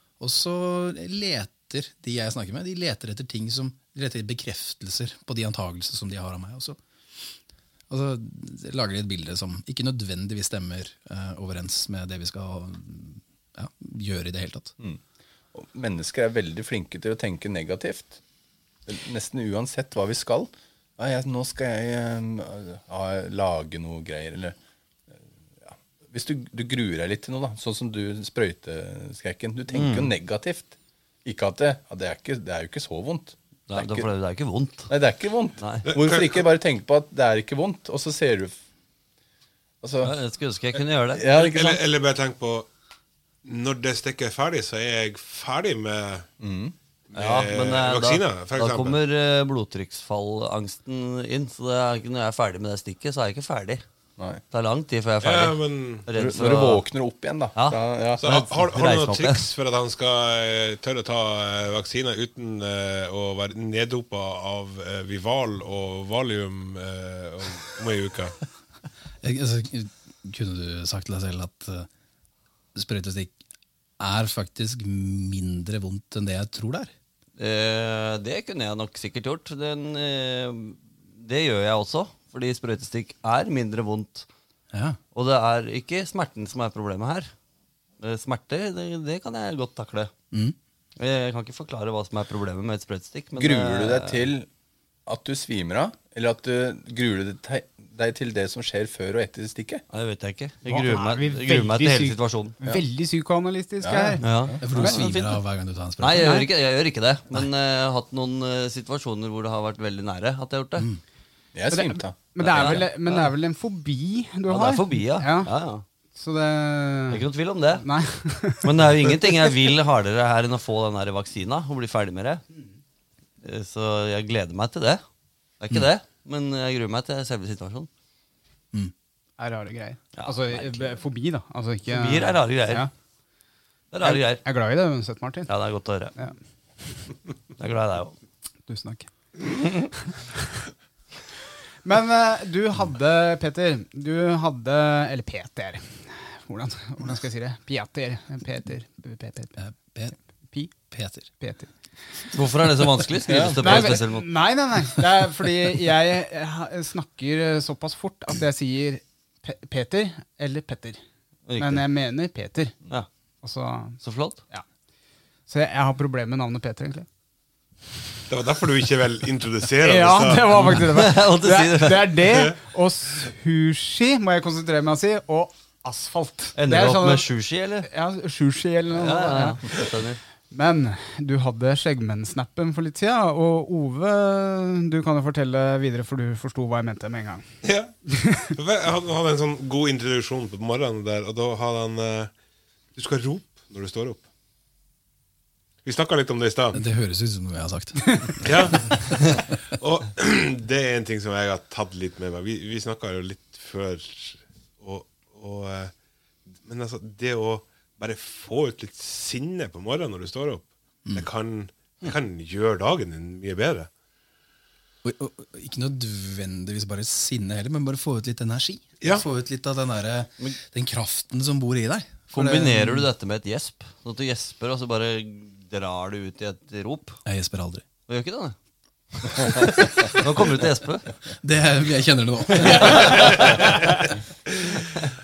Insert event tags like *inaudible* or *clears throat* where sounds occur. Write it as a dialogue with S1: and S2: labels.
S1: Og så leter de jeg snakker med, de leter etter ting som de leter etter bekreftelser på de antagelser som de har av meg. Og så, og så lager de et bilde som ikke nødvendigvis stemmer uh, overens med det vi skal ja, gjøre i det hele tatt.
S2: Og mennesker er veldig flinke til å tenke negativt. Nesten uansett hva vi skal. Ja, jeg, nå skal jeg eh, ja, lage noe greier, eller eh. Hvis du, du gruer deg litt til noe, da, sånn som du sprøyteskrekken. Du tenker jo negativt. Ikke at det, det, er ikke, det er jo ikke så vondt.
S3: Det er, det er, det er ikke vondt.
S2: Nei, det er ikke vondt.
S3: Nei. *laughs*
S2: Hvorfor ikke bare tenke på at det er ikke vondt, og så ser du Altså,
S3: Jeg skulle ønske jeg kunne gjøre det.
S2: ja, ikke
S4: Eller, eller bare tenk på Når det stikket er ferdig, så er jeg ferdig med, med
S3: Ja, men eh,
S4: vaksine,
S3: da,
S4: for
S3: da kommer eh, blodtrykksfallangsten inn. Så det er når jeg er ferdig med det stikket, så er jeg ikke ferdig.
S2: Nei.
S3: Det tar lang tid før jeg er
S4: ja,
S3: ferdig.
S4: men
S3: Redd
S2: Når,
S3: for
S2: når du
S3: å-
S2: våkner opp igjen, da.
S3: Ja.
S2: da ja.
S4: så har, har, har du noen triks for at han skal eh, tørre å ta uh, vaksine uten uh, å være neddopa av uh, Vival og Valium uh, om, ei uke? *laughs*
S1: Jeg, altså, kunne du sagt til deg selv at uh, sprøytestikk er faktisk mindre vondt enn det jeg tror det er?
S3: Eh, det kunne jeg nok sikkert gjort. Den, eh, det gjør jeg også, fordi sprøytestikk er mindre vondt.
S1: Ja.
S3: Og det er ikke smerten som er problemet her. Eh, Smerte, det, det kan jeg godt takle.
S1: Mm.
S3: Jeg kan ikke forklare hva som er problemet med et sprøytestikk. men,
S2: Gruer du
S3: eh,
S2: deg til at du svimer av, eller at du gruer du deg til det som skjer før og etter stikket?
S3: Nei, Det vet jeg ikke. Jeg gruer
S5: er
S3: meg, jeg gruer meg til hele
S5: situasjonen.
S3: situasjonen.
S5: Veldig psykoanalytisk her.
S3: Ja.
S1: Ja, For du svimer av hver gang du tar en sprøyte?
S3: Nei, jeg gjør, ikke, jeg gjør ikke det. Men eh, jeg har hatt noen uh, situasjoner hvor det har vært veldig nære at jeg har gjort det.
S2: Jeg svimte.
S5: Men det, er
S3: Ja,
S5: vel,
S3: ja.
S5: men det er vel en fobi du
S3: Ja,
S5: har?
S3: det er fobi, ja.
S5: Ja.
S3: ja, ja.
S5: Så det
S3: Det er ikke noen tvil om det.
S5: Nei. *laughs*
S3: Men det er jo ingenting jeg vil hardere her enn å få den der vaksina og bli ferdig med det. Eh, Så jeg gleder meg til det. Det er ikke det, men jeg gruer meg til selve situasjonen.
S5: Det er rare greier.
S3: Ja,
S5: altså
S3: merkelig.
S5: eh, fobi, da. Altså, ikke,
S3: Fobier er rare greier.
S5: Ja.
S3: Det er rare
S5: Jeg,
S3: greier.
S5: jeg er glad i det uansett, Martin.
S3: Ja, det er godt å høre.
S5: Ja.
S3: Jeg er glad i deg òg.
S5: Tusen takk. *laughs* Men uh, du hadde, Peter Du hadde Eller Peter. Hvordan, hvordan skal jeg si det? Peter. Peter. Peter.
S1: Eh,
S5: Pi?
S1: Peter.
S5: Peter.
S3: Hvorfor er det så vanskelig? Skrives det på en spesiell måte?
S5: nei, nei, nei. Det er fordi jeg eh, snakker såpass fort at jeg sier Pe Peter eller Petter.
S3: Riktig.
S5: Men jeg mener Peter.
S3: Ja,
S5: Altså,
S3: Så flott.
S5: ja. Så jeg, jeg har problemer med navnet Peter, egentlig.
S4: Det var derfor du ikke vel introdusere
S5: Ja,
S4: det.
S5: det var faktisk det. *laughs* Det er
S3: det.
S5: er det og sushi må jeg konsentrere meg om å si, og asfalt.
S3: Ender
S5: er
S3: du opp
S5: sånn-
S3: med sushi, eller?
S5: Ja, sushi eller noe.
S3: Ja, ja, ja.
S5: ja. Men du hadde Skjeggmenn-snappen for litt siden, og Ove, du kan jo fortelle videre, for du forsto hva jeg mente med en gang.
S4: Ja. Han hadde en sånn god introduksjon på morgenen der, og da hadde han eh, Du skal rope når du står opp. Vi snakka litt om det i stad.
S1: Det høres ut som noe jeg har sagt. *laughs*
S4: Ja. Og *clears throat* det er en ting som jeg har tatt litt med meg. Vi, vi snakka jo litt før, og, og eh, Men altså, det å bare få ut litt sinne på morgenen når du står opp, det, kan, det kan gjøre dagen din mye bedre.
S1: Og, og, og ikke nødvendigvis bare sinne heller, men bare få ut litt energi.
S4: Ja.
S1: Få ut litt av den, der, den kraften som bor i deg. For det-
S3: Kombinerer du dette med et gjesp? Sånn at du gjesper, og så bare drar du ut i et rop?
S1: Jeg gjesper aldri.
S3: Du gjør ikke det? det. *laughs* Nå kommer du til Espe.
S1: Det, jeg kjenner det nå. *laughs*